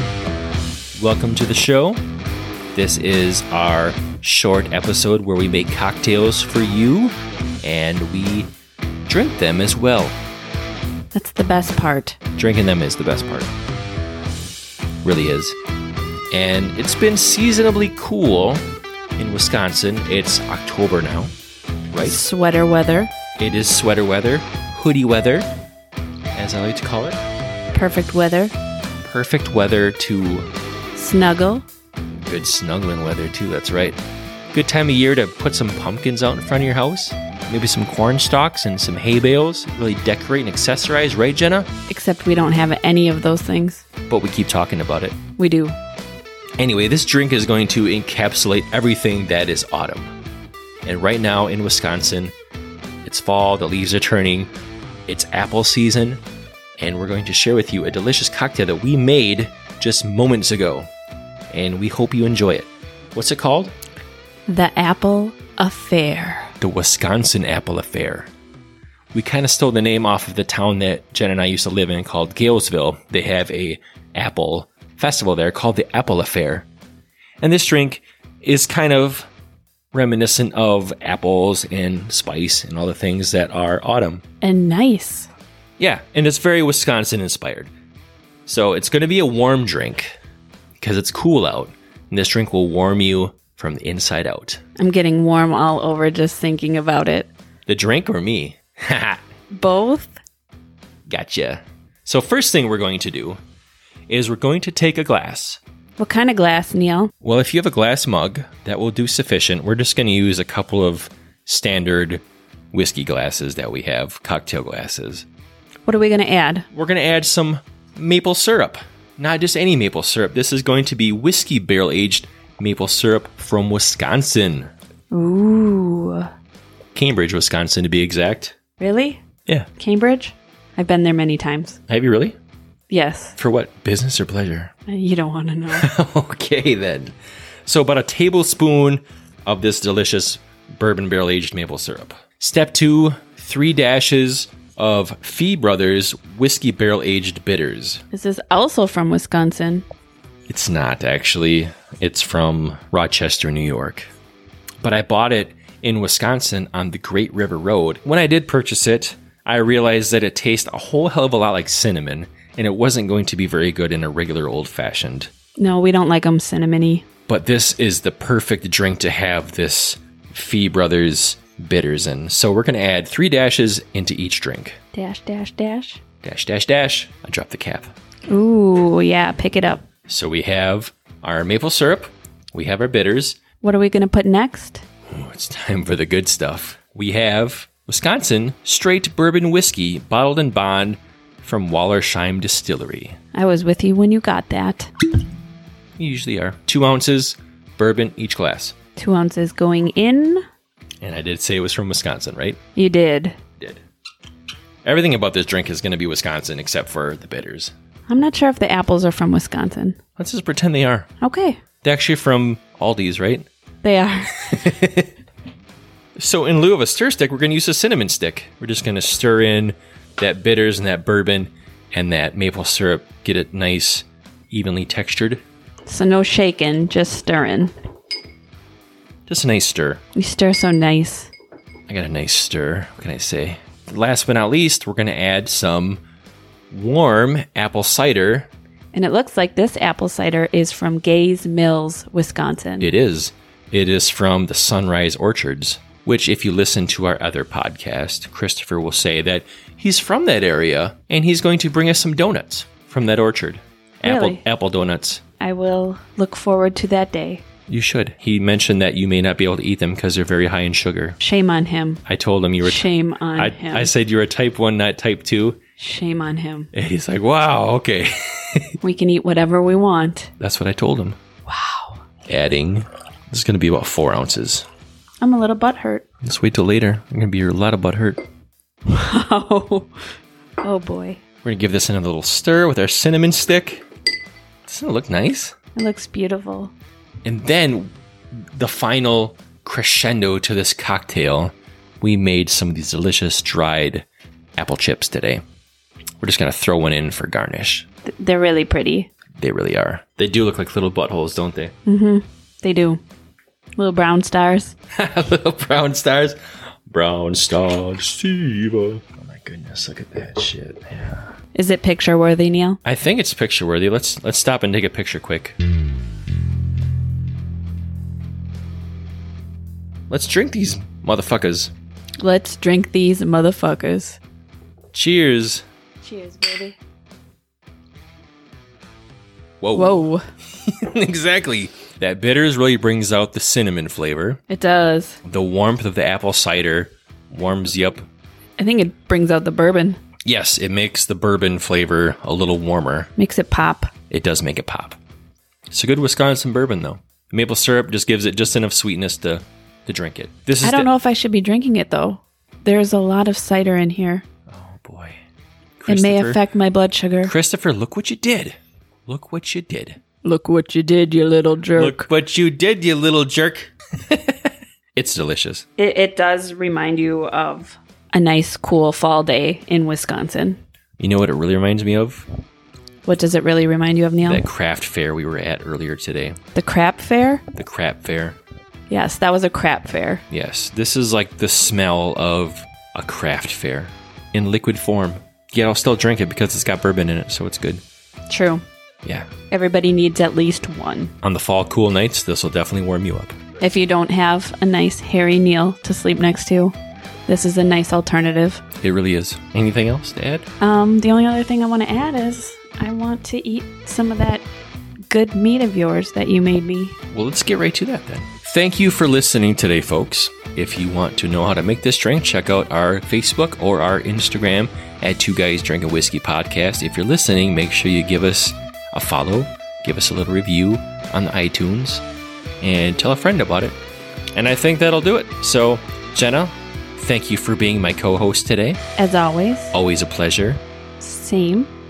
Welcome to the show. This is our short episode where we make cocktails for you and we drink them as well. That's the best part. Drinking them is the best part. Really is. And it's been seasonably cool in Wisconsin. It's October now, right? Sweater weather. It is sweater weather, hoodie weather, as I like to call it. Perfect weather. Perfect weather to Snuggle. good snuggling weather, too. That's right. Good time of year to put some pumpkins out in front of your house. Maybe some corn stalks and some hay bales. Really decorate and accessorize, right, Jenna? Except we don't have any of those things. But we keep talking about it. We do. Anyway, this drink is going to encapsulate everything that is autumn. And right now in Wisconsin, it's fall, the leaves are turning, it's apple season, and we're going to share with you a delicious cocktail that we made just moments ago. And we hope you enjoy it. What's it called? The Apple Affair. The Wisconsin Apple Affair. We kind of stole the name off of the town that Jen and I used to live in called Galesville. They have a apple festival there called the Apple Affair. And this drink is kind of reminiscent of apples and spice and all the things that are autumn. And nice. Yeah, and it's very Wisconsin inspired. So it's going to be a warm drink because it's cool out. And this drink will warm you from the inside out. I'm getting warm all over just thinking about it. The drink or me? Both? Gotcha. So, first thing we're going to do is we're going to take a glass. What kind of glass, Neil? Well, if you have a glass mug, that will do sufficient. We're just going to use a couple of standard whiskey glasses that we have, cocktail glasses. What are we going to add? We're going to add some maple syrup. Not just any maple syrup. This is going to be whiskey barrel aged maple syrup from Wisconsin, Ooh. Cambridge, Wisconsin to be exact. Really? Yeah. Cambridge? I've been there many times. Have you really? Yes. For what? Business or pleasure? You don't want to know. okay then. So about a tablespoon of this delicious bourbon barrel aged maple syrup. Step two, three dashes of Fee Brothers whiskey barrel aged bitters. this is also from Wisconsin. It's not actually. It's from Rochester, New York. But I bought it in Wisconsin on the Great River Road. When I did purchase it, I realized that it tastes a whole hell of a lot like cinnamon, and it wasn't going to be very good in a regular old fashioned. No, we don't like them cinnamony. but this is the perfect drink to have this Fee Brothers bitters in. So we're going to add three dashes into each drink. Dash, dash, dash. Dash, dash, dash. I dropped the cap. Ooh, yeah, pick it up. So we have our maple syrup, we have our bitters. What are we going to put next? Ooh, it's time for the good stuff. We have Wisconsin straight bourbon whiskey bottled in bond from Wallersheim Distillery. I was with you when you got that. You usually are. Two ounces bourbon each glass. Two ounces going in. And I did say it was from Wisconsin, right? You did. did. Everything about this drink is going to be Wisconsin except for the bitters. I'm not sure if the apples are from Wisconsin. Let's just pretend they are. Okay, They're actually from Aldi's, right? they are. So, in lieu of a stir stick, we're going to use a cinnamon stick. We're just going to stir in that bitters and that bourbon and that maple syrup, get it nice, evenly textured. so no shaking, just stirring. Just a nice stir. You stir so nice. I got a nice stir. What can I say? Last but not least, we're going to add some warm apple cider And it looks like this apple cider is from Gay's Mills, Wisconsin. It is. It is from the Sunrise Orchards, which, if you listen to our other podcast, Christopher will say that he's from that area and he's going to bring us some donuts from that orchard. Really? Apple apple donuts. I will look forward to that day. You should. He mentioned that you may not be able to eat them because they're very high in sugar. Shame on him. I told him you were. Shame on I, him. I said you were type one, not type two, Shame on him. and he's like, "Wow, okay." We can eat whatever we want. That's what I told him. Wow. Adding, this is going to be about four ounces. I'm a little butthurt. Let's wait till later. I'm going to be a lot of butt hurt. Oh. Oh boy. We're gonna give this in a little stir with our cinnamon stick. Doesn't it look nice? It looks beautiful. And then the final crescendo to this cocktail, we made some of these delicious dried apple chips today. We're just going to throw one in for garnish. Th- They're really pretty. They really are. They do look like little buttholes, don't they? They do. Little brown stars. little brown stars. Brown stars, Steva. Oh my goodness, look at that shit. Is it picture worthy, Neil? I think it's picture worthy. Let's let's stop and take a picture quick. Let's drink these motherfuckers. Let's drink these motherfuckers. Cheers. Cheers, baby. Whoa. Whoa. exactly. That bitters really brings out the cinnamon flavor. It does. The warmth of the apple cider warms you up. I think it brings out the bourbon, Yes, it makes the bourbon flavor a little warmer. makes it pop. It does make it pop. It's a good Wisconsin bourbon though. Maple syrup just gives it just enough sweetness to to drink it. This is I don't the- know if I should be drinking it though. There's a lot of cider in here. Oh boy. It may Christopher- affect my blood sugar. Christopher, look what you did. Look what you did. Look what you did, you little jerk. Look what you did, you little jerk. it's delicious. It, it does remind you of a nice, cool fall day in Wisconsin. You know what it really reminds me of? What does it really remind you of, Neil? That craft fair we were at earlier today. the crap fair? The crap fair. Yes, that was a crap fair. Yes, this is like the smell of a craft fair in liquid form. Yet I'll still drink it because it's got bourbon in it, so it's good. True. Yeah. Everybody needs at least one. On the fall cool nights, this will definitely warm you up. If you don't have a nice, hairy Neil to sleep next to, this is a nice alternative. It really is. Anything else to add? Um, the only other thing I want to add is I want to eat some of that good meat of yours that you made me. Well, let's get right to that then. Thank you for listening today, folks. If you want to know how to make this drink, check out our Facebook or our Instagram at Two Guys Drink a Whiskey Podcast. If you're listening, make sure you give us a follow, give us a little review on iTunes, and tell a friend about it. And I think that'll do it. So, Jenna, thank you for being my co host today. As always, Always a pleasure. same.